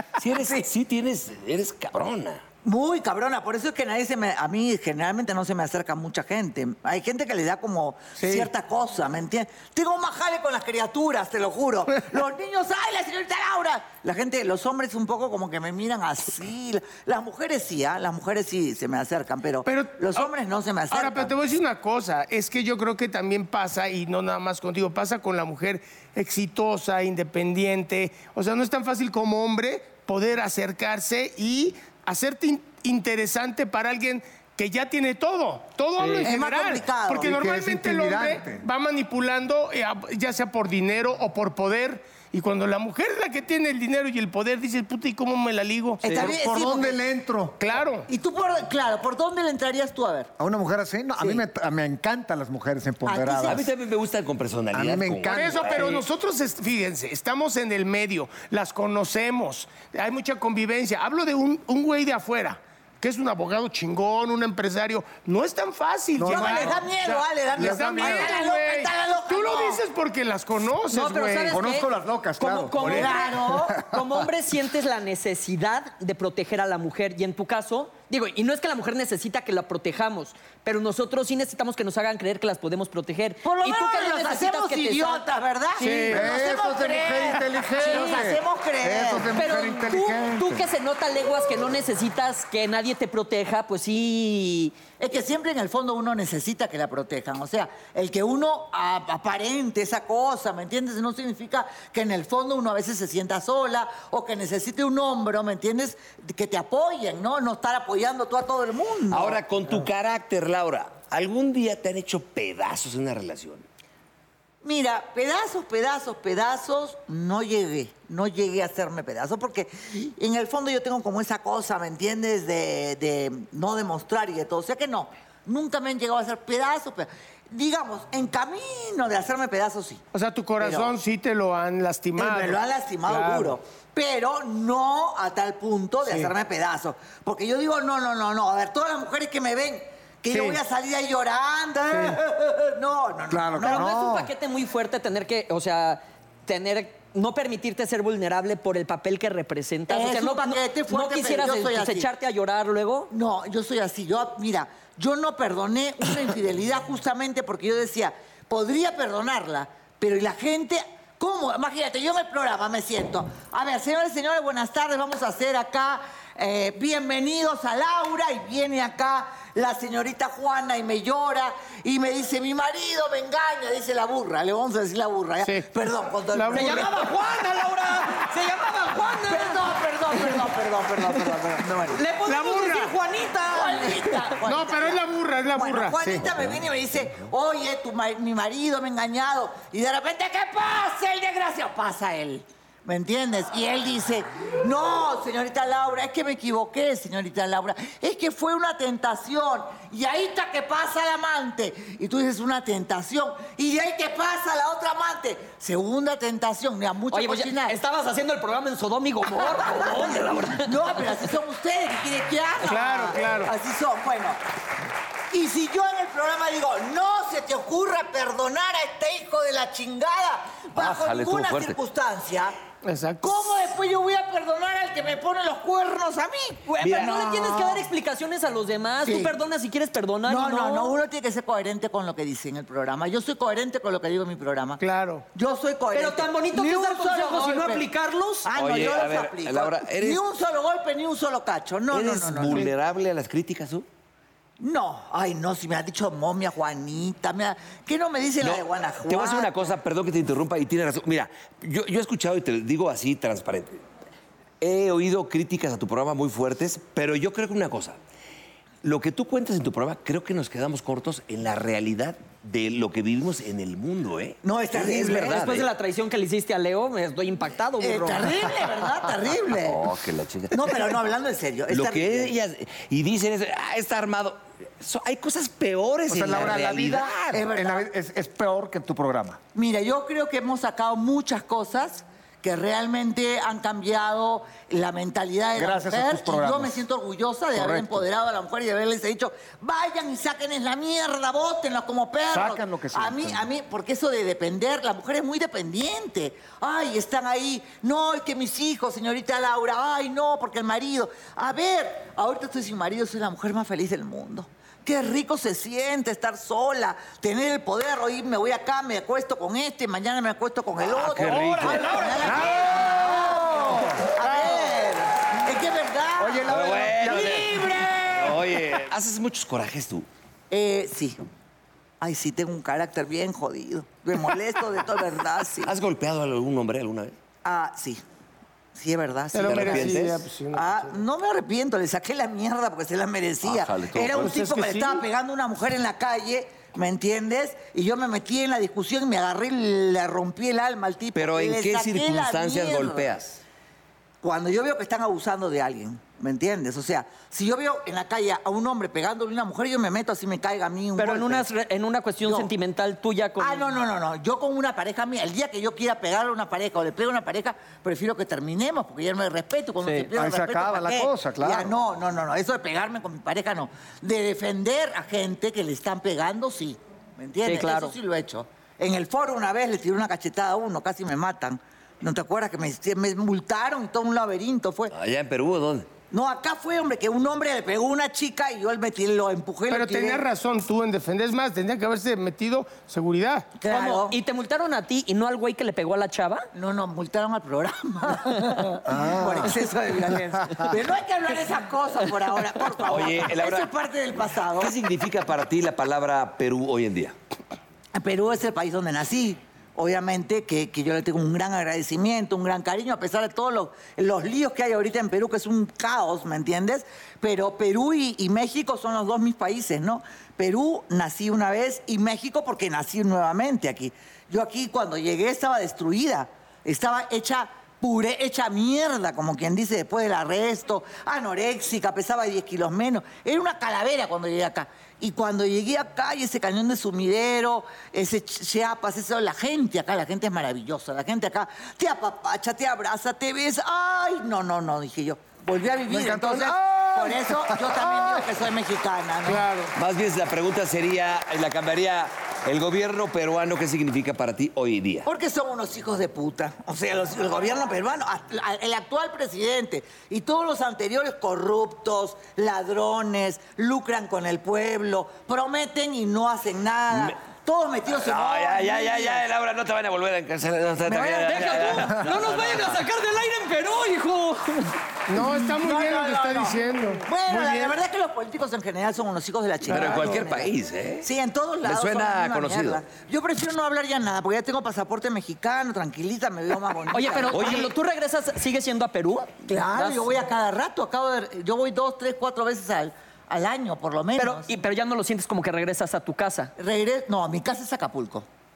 Si eres, sí. tienes, eres cabrona. Muy cabrona, por eso es que nadie se me. A mí generalmente no se me acerca mucha gente. Hay gente que le da como cierta cosa, ¿me entiendes? Tengo más jale con las criaturas, te lo juro. Los niños, ¡ay, la señorita Laura! La gente, los hombres un poco como que me miran así. Las mujeres sí, ¿ah? Las mujeres sí se me acercan, pero, los hombres no se me acercan. ah, Ahora, pero te voy a decir una cosa, es que yo creo que también pasa, y no nada más contigo, pasa con la mujer exitosa, independiente. O sea, no es tan fácil como hombre poder acercarse y hacerte in- interesante para alguien que ya tiene todo, todo hombre en Es más general. complicado. Porque Y que es normalmente el hombre intimidante. va manipulando, eh, a- ya sea por dinero o por poder. Y cuando la mujer es la que tiene el dinero y el poder, dices, puta, ¿y cómo me la ligo? Está bien, ¿Por sí, dónde porque- le entro? Claro. Y tú, por, claro, ¿por dónde le entrarías tú a ver? ¿A una mujer así? No, a mí Sí. me, a- me encantan las mujeres empoderadas. A mí también me gustan con personalidad. A mí me con- encanta. Por eso, pero nosotros, es- fíjense, estamos en el medio, las conocemos, hay mucha convivencia. Hablo de un, un güey de afuera, que es un abogado chingón, un empresario. No es tan fácil. No, llegar. les da miedo, ah, les da les miedo. da miedo, Está la loca, güey. está la loca, Tú lo no. dices porque las conoces, No, pero güey. ¿sabes Conozco qué? las locas, Como- claro, Como, por eso. claro, como hombre sientes la necesidad de proteger a la mujer y en tu caso, digo, y no es que la mujer necesita que la protejamos, pero nosotros sí necesitamos que nos hagan creer que las podemos proteger. Por lo ¿Y menos que no nos necesitas hacemos que te idiotas, ¿verdad? Sí. Nos Eso hacemos es de mujer creer. inteligente. Nos hacemos creer. Eso es de mujer Pero tú, inteligente. tú que se nota leguas que no necesitas que nadie te proteja, pues sí. Es que siempre en el fondo uno necesita que la protejan. O sea, el que uno a- aparente esa cosa, ¿me entiendes? No significa que en el fondo uno a veces se sienta sola o que necesite un hombro, ¿me entiendes? Que te apoyen, ¿no? No estar apoyando tú a todo el mundo. Ahora, con tu carácter, Laura, ¿algún día te han hecho pedazos en una relación? Mira, pedazos, pedazos, pedazos, no llegué, no llegué a hacerme pedazos, porque en el fondo yo tengo como esa cosa, ¿me entiendes? De, de no demostrar y de todo. O sea que no, nunca me han llegado a hacer pedazos. pe- digamos, en camino de hacerme pedazos, sí. O sea, tu corazón Pero- sí te lo han lastimado. Eh, Me lo ha lastimado Claro. duro. Pero no a tal punto de hacerme pedazos. Porque yo digo, no, no, no, no. A ver, todas las mujeres que me ven, que yo Sí. voy a salir ahí llorando. No, no, no. Claro que no. Pero no. es No. un paquete muy fuerte tener que, o sea, tener no permitirte ser vulnerable por el papel que representas. o Es sea, un no, no- paquete fuerte, no quisieras pero yo soy des- así. echarte a llorar luego. No, yo soy así. Yo, mira, yo no perdoné una infidelidad justamente porque yo decía, podría perdonarla, pero y la gente. ¿Cómo? Imagínate, yo en el programa me siento. A ver, señores y señores, buenas tardes. Vamos a hacer acá eh, bienvenidos a Laura. Y viene acá la señorita Juana y me llora y me dice, mi marido me engaña, dice la burra. Le vamos a decir la burra. ¿ya? Sí. Perdón, con todo el La respeto. burra. Se llamaba Juana, Laura. Se llamaba Juana. Perdón, perdón, perdón, perdón, perdón, perdón. perdón. Bueno. Le La burra. Juanita. No, pero es la burra, es la Bueno, burra. Juanita me viene y me dice, oye, tu ma- mi marido me ha engañado. Y de repente, ¿qué pasa el desgraciado? Pasa él. ¿Me entiendes? Y él dice, no, señorita Laura, es que me equivoqué, señorita Laura. Es que fue una tentación. Y ahí está que pasa el amante. Y tú dices, una tentación. Y de ahí que pasa la otra amante. Segunda tentación. Mira, mucho Oye, pues ya- cocinar. estabas haciendo el programa en Sodoma y Gomorra. ¿o dónde, Laura? No, pero así son ustedes, ¿qué quieren que haga? Claro, claro. Así son, bueno. Y si yo en el programa digo, no se te ocurra perdonar a este hijo de la chingada bajo Bájale, estuvo ninguna fuerte. circunstancia, Exacto. ¿cómo después yo voy a perdonar al que me pone los cuernos a mí? Güey, Mira. pero no le tienes que dar explicaciones a los demás. Sí. Tú perdonas si quieres perdonar. No, y no, no, uno tiene que ser coherente con lo que dice en el programa. Yo soy coherente con lo que digo en mi programa. Claro. Yo soy coherente. Pero tan bonito Ni que es un dar solo consejos y no golpe. aplicarlos. Ah, no, Oye, yo a los ver, aplico. Laura, eres- Ni un solo golpe, ni un solo cacho. No, no, ¿Eres no, no, no. vulnerable a las críticas tú? No, ay, no, si me ha dicho momia, Juanita, me ha- ¿qué no me dice la de Guanajuato? Te voy a decir una cosa, perdón que te interrumpa y tienes razón. Mira, yo, yo he escuchado y te lo digo así transparente. He oído críticas a tu programa muy fuertes, pero yo creo que una cosa. Lo que tú cuentas en tu programa, creo que nos quedamos cortos en la realidad de lo que vivimos en el mundo, ¿eh? No, es terrible, Es verdad. Después ¿eh? de la traición que le hiciste a Leo, me estoy impactado, Eh, burro. terrible, ¿verdad? Terrible. Oh, que la chica. No, pero no, hablando en serio. es lo terrible. que ellas. Y dicen es, ah, está armado. So- hay cosas peores O sea, en Laura, la la realidad. vida Es verdad. en la vida es, es peor que en tu programa. Mira, yo creo que hemos sacado muchas cosas que realmente han cambiado la mentalidad de Gracias a la mujer. tus y yo programas. me siento orgullosa de haber Correcto. empoderado a la mujer y de haberles dicho, vayan y saquen la mierda, bótenlos como perros. Sacan lo que A sientan. mí, a mí, porque eso de depender, la mujer es muy dependiente. Ay, están ahí. No, es que mis hijos, señorita Laura, ay, no, porque el marido. A ver, ahorita estoy sin marido, soy la mujer más feliz del mundo. Qué rico se siente estar sola, tener el poder, hoy me voy acá, me acuesto con este, mañana me acuesto con Ah, el otro. qué rico. Órale, Laura, A ver, es que es verdad. Oye, Laura, Pero Ah, bueno, ya- Oye, haces muchos corajes tú. Eh, sí. Ay, sí, tengo un carácter bien jodido. Me molesto de todo, ¿verdad? Sí. ¿Has golpeado a algún hombre alguna vez? Ah, sí. Sí, es verdad. Sí. Te lo ¿Te merecía. arrepientes? pues, sí, no. Ah, no me arrepiento, le saqué la mierda porque se la merecía. Ájale, todo Era un fuerte. Pues es tipo que le que sí. estaba pegando a una mujer en la calle, ¿me entiendes? Y yo me metí en la discusión y me agarré y le rompí el alma al tipo. Pero ¿en Le qué saqué la circunstancias mierda. golpeas? Cuando yo veo que están abusando de alguien, ¿me entiendes? O sea, si yo veo en la calle a un hombre pegándole a una mujer, yo me meto así me caiga a mí un Pero en golpe. una, en una cuestión No. sentimental tuya con... Ah, no, no, no, no. Yo con una pareja mía, el día que yo quiera pegarle a una pareja o le pego a una pareja, prefiero que terminemos porque ya no hay respeto. Cuando Sí. se pierde Ahí el se respeto, acaba ¿para la qué? cosa, claro. Ya no, no, no, no. Eso de pegarme con mi pareja no. De defender a gente que le están pegando, sí. ¿Me entiendes? Sí, claro. Eso sí lo he hecho. En el foro una vez le tiré una cachetada a uno, casi me matan. ¿No te acuerdas que me, me multaron y todo un laberinto fue? ¿Allá en Perú o dónde? No, acá fue, hombre, que un hombre le pegó a una chica y yo me tiré, lo empujé. lo Pero tiré. tenías razón tú en defender. Es más, tendría que haberse metido seguridad. ¿Cómo? Claro. ¿Y te multaron a ti y no al güey que le pegó a la chava? No, no, multaron al programa por exceso de violencia. Pero no hay que hablar de esas cosas por ahora, por favor. Oye, Laura- Eso es parte del pasado. ¿Qué significa para ti la palabra Perú hoy en día? Perú es el país donde nací. Obviamente que, que yo le tengo un gran agradecimiento, un gran cariño, a pesar de todos los, los líos que hay ahorita en Perú, que es un caos, ¿me entiendes? Pero Perú y, y México son los dos mis países, ¿no? Perú nací una vez y México porque nací nuevamente aquí. Yo aquí cuando llegué estaba destruida, estaba hecha puré hecha mierda, como quien dice, después del arresto, anoréxica, pesaba 10 kilos menos. Era una calavera cuando llegué acá. Y cuando llegué acá y ese cañón de sumidero, ese ch- chiapas, eso, la gente acá, la gente es maravillosa, la gente acá te apapacha, te abraza, te besa. Ay, no, no, no, dije yo. Volví a vivir, encantó. entonces, ¡Ay! por eso yo también digo que soy mexicana, ¿no? Más bien la pregunta sería, la cambiaría, el gobierno peruano, ¿qué significa para ti hoy día? Porque son unos hijos de puta. O sea, los- el gobierno peruano, a- a- el actual presidente y todos los anteriores corruptos, ladrones, lucran con el pueblo, prometen y no hacen nada. Todos metidos en... No, ya, ya, ya, hormigas. ya, Laura, no te van a volver a encarcelar. No, está- Me van a- ya, ya, deja ya, tú. ya. No nos vayan a sacar del aire en Perú, hijo. No, está muy No, bien no, lo que no, está no. diciendo. Bueno, Muy la, la bien. verdad es que los políticos en general son unos hijos de la chingada. Pero en cualquier En general. país, ¿eh? Sí, en todos Me lados. son suena la misma conocido. Yo prefiero no hablar ya nada, porque ya tengo pasaporte mexicano, tranquilita, me veo más bonita. Oye, pero Oye. por ejemplo, tú regresas, ¿sigues yendo a Perú? Claro, ¿Vas? yo voy a cada rato, acabo de, yo voy dos, tres, cuatro veces al, al año, por lo menos. Pero, y- pero ya no lo sientes como que regresas a tu casa. Regre- no, mi casa es Acapulco.